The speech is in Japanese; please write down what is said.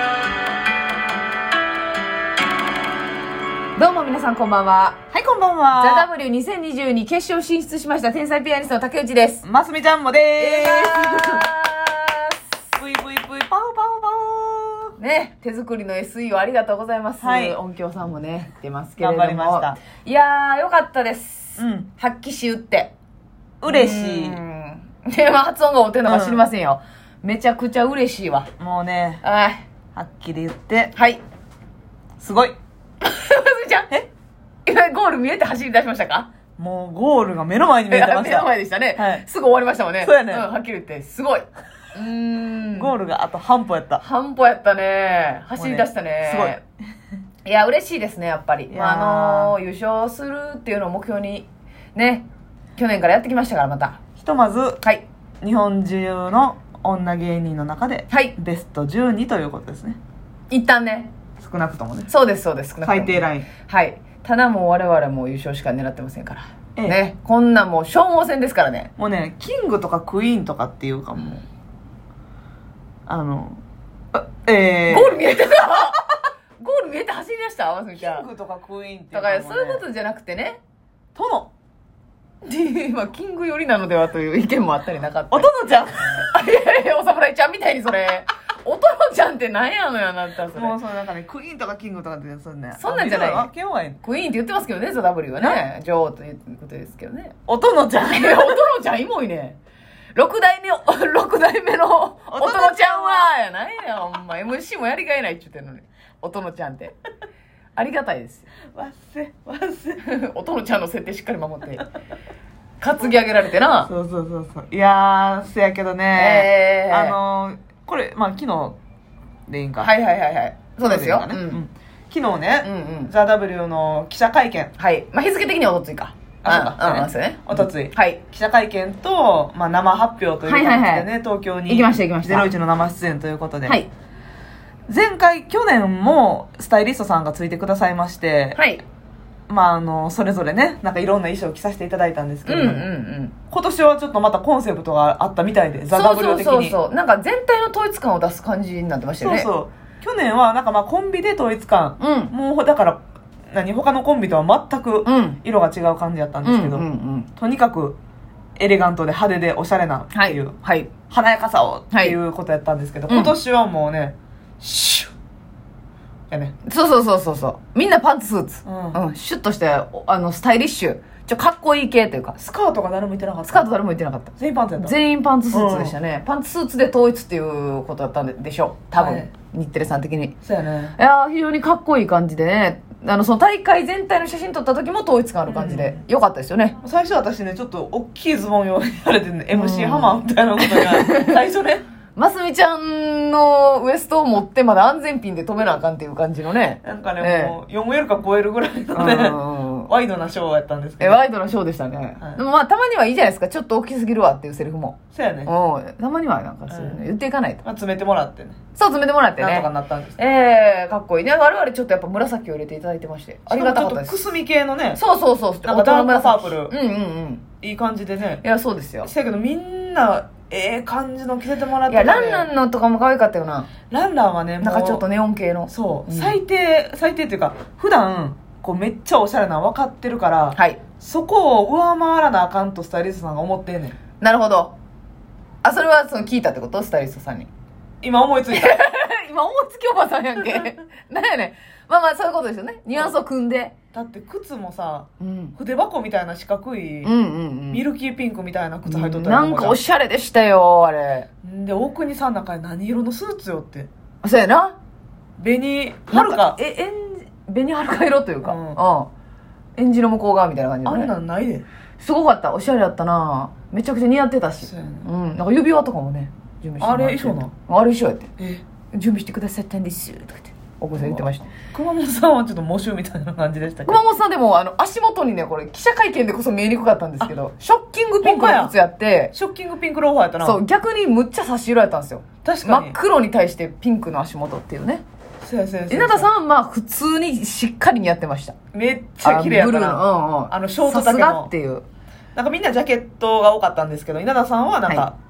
どうも皆さんこんばんは。はい、こんばんは。ザ・ W2022 決勝進出しました天才ピアニストの竹内です。ますみちゃんもでえーす。ブイブイブイ、パオパオパオ。ーね、手作りの SE をありがとうございます。はい音響さんもね、出ますけれども。頑張りましたいやー、よかったです。うん発揮し打って。嬉しい。 い。で、まあ発音が合ってるのか知りませんよ。めちゃくちゃ嬉しいわ。もうね、はい。はっきり言って、はい。すごい。ますみちゃん。え今ゴール見えて走り出しましたかもうゴールが目の前に見えてまし 目のた。前でしたね、はいすぐ終わりましたもんね。そうやねんはっきり言って、すごい。うーん。ゴールがあと半歩やった。半歩やったね。走り出したね。もうねす ごい。いや、嬉しいですね、やっぱり。いやーまあ、あのー優勝するっていうのを目標に、ね、去年からやってきましたから、また。ひとまず、はい。日本中の女芸人の中で、はいベスト12ということですね。一旦ね。少なくともね。そうです、そうです。少なくとも最低ライン。はい。ただもう我々も優勝しか狙ってませんから。ええね。こんなんもう消耗戦ですからね。もうね、キングとかクイーンとかっていうかもう、あの、あえー、ゴール見えてたゴール見えて走り出したわすみちゃキンん。グとかクイーンっていだうからもそういうねことじゃなくてね。殿で、今、キング寄りなのではという意見もあったりなかったおり。殿ちゃんあいやいや、お侍ちゃんみたいにそれ。おとろちゃんって何やのやなったそれ も。うそうなんかねクイーンとかキングとかってそんなそんなんじゃないあけようがいいクイーンって言ってますけどね、ザ・ W はね。女王ということですけどね。お殿ちゃん いや、おとろちゃん、イモいね。六代目、 六代目の、おとろちゃんは、やないや、ほんま。MC もやりがいないって言ってんのに。おとろちゃんって。ありがたいですよ。わっせわっせ おとろちゃんの設定しっかり守って。担ぎ上げられてな。そうそうそうそういやーせやけどね、えーあのーこれまあ昨日でいいんかはいいはいはいはい。そうですよ。ねうんうん昨日うね、んうん。ザ・ W の記者会見はい。まあ、日付的にはおとついか。あそうかんんそそううねね。おとついはい。記者会見と、まあ、生発表という形でね、はいはいは東京に行きました行きましたゼロイチの生出演ということで、はい。前回去年もスタイリストさんがついてくださいまして、はい。まあ、あのそれぞれねなんかいろんな衣装を着させていただいたんですうけんれうどんうも、ん。今年はちょっとまたコンセプトがあったみたいでザ・そダうブルそう的そうにそうそう。なんか全体の統一感を出す感じになってましたよそうね。う去年はなんかまあコンビで統一感、うん。もうだから何他のコンビとは全くうん。色が違う感じだったんですけど、うんうんうん。とにかくエレガントで派手でおしゃれなってはいい。う、はい。華やかさをっていうことやったんですけど、はい今年はもうね、シュッやねそうそうそうそうそう。みんなパンツスーツ。うんうん。シュッとして、おあの、スタイリッシュ。ちょ、かっこいい系というか。スカートが誰もいてなかったスカート誰も言ってなかった。全員パンツやった全員パンツスーツでしたね。パンツスーツで統一っていうことだったんででしょう。多分。はい日テレさん的に。そうやねいやー非常にかっこいい感じでねあのその大会全体の写真撮った時も統一感ある感じで、よかったですよね最初私ねちょっと大きいズボン用意されてね MC ハマーみたいなこと が最初ねますみちゃんのウエストを持ってまだ安全ピンで止めなあかんっていう感じのねなんかね、ええもう 4L か超えるぐらいのね、うんワイドなショーやったんですけえど。ワイドのショーでしたね、はいでもまあたまにはいいじゃないですかちょっと大きすぎるわっていうセリフも、そうやね。まうんたまにはなんかそういうの言っていかないと、あ、詰めてもらってね。そう詰めてもらってなんとかねなったんですけど。えー、かっこいいね我々ちょっとやっぱ紫を入れていただいてましてありがたかったでしかもちょすっとくすみ系のね、そうそうそうなんかダークパープルうんうんうんいい感じでね。いやそうですよそうやけどみんな、ええ感じの着せてもらっいてて、やね。ランランのとかも可愛かったよなランランはね、もうなんかちょっとネオン系の。そう、うん最低、最低っていうか、普段、こうめっちゃおしゃれなの分かってるから、はい。そこを上回らなあかんとスタイリストさんが思ってんねん。なるほど。あ、それはその聞いたってことスタイリストさんに。今思いついた。 今、大月おばさんやんけ。 なんやねん。まあまあ、そういうことですよね。ニュアンスを組んで。だって靴もさ、うん。筆箱みたいな四角い、うんうんミルキーピンクみたいなう靴ん。履いとったやなんかおしゃれでしたよ、あれ。で奥にさん中に何色のスーツよってそうやな。紅はるなんかえ、えん、紅はるか色というか。うんうん。演じの向こう側みたいな感じあで、んなね。んないですごかった。おしゃれだったなめちゃくちゃ似合ってたし。そうやねうん。なんか指輪とかもね、準備してもらってあれ衣装あれ衣装やって。え準備してくださったんですとか言って。お子さん言ってました。熊本さんはちょっと喪主みたいな感じでしたけ熊ど本さんでもあの足元にねこれ記者会見でこそ見えにくかったんですけどショッキングピンクほんまのや靴やってショッキングピンクローファーやったなそう逆にむっちゃ差し色やったんですよ確か真っに黒に対してピンクの足元っていうねそうやそうやそうや稲田さんはまあ普通にしっかり似合ってましためっちゃ綺麗やあのっブたルーなのうんうんあのショートさ丈のすがっていうなんかみんなジャケットが多かったんですけど稲田さんはなんか、は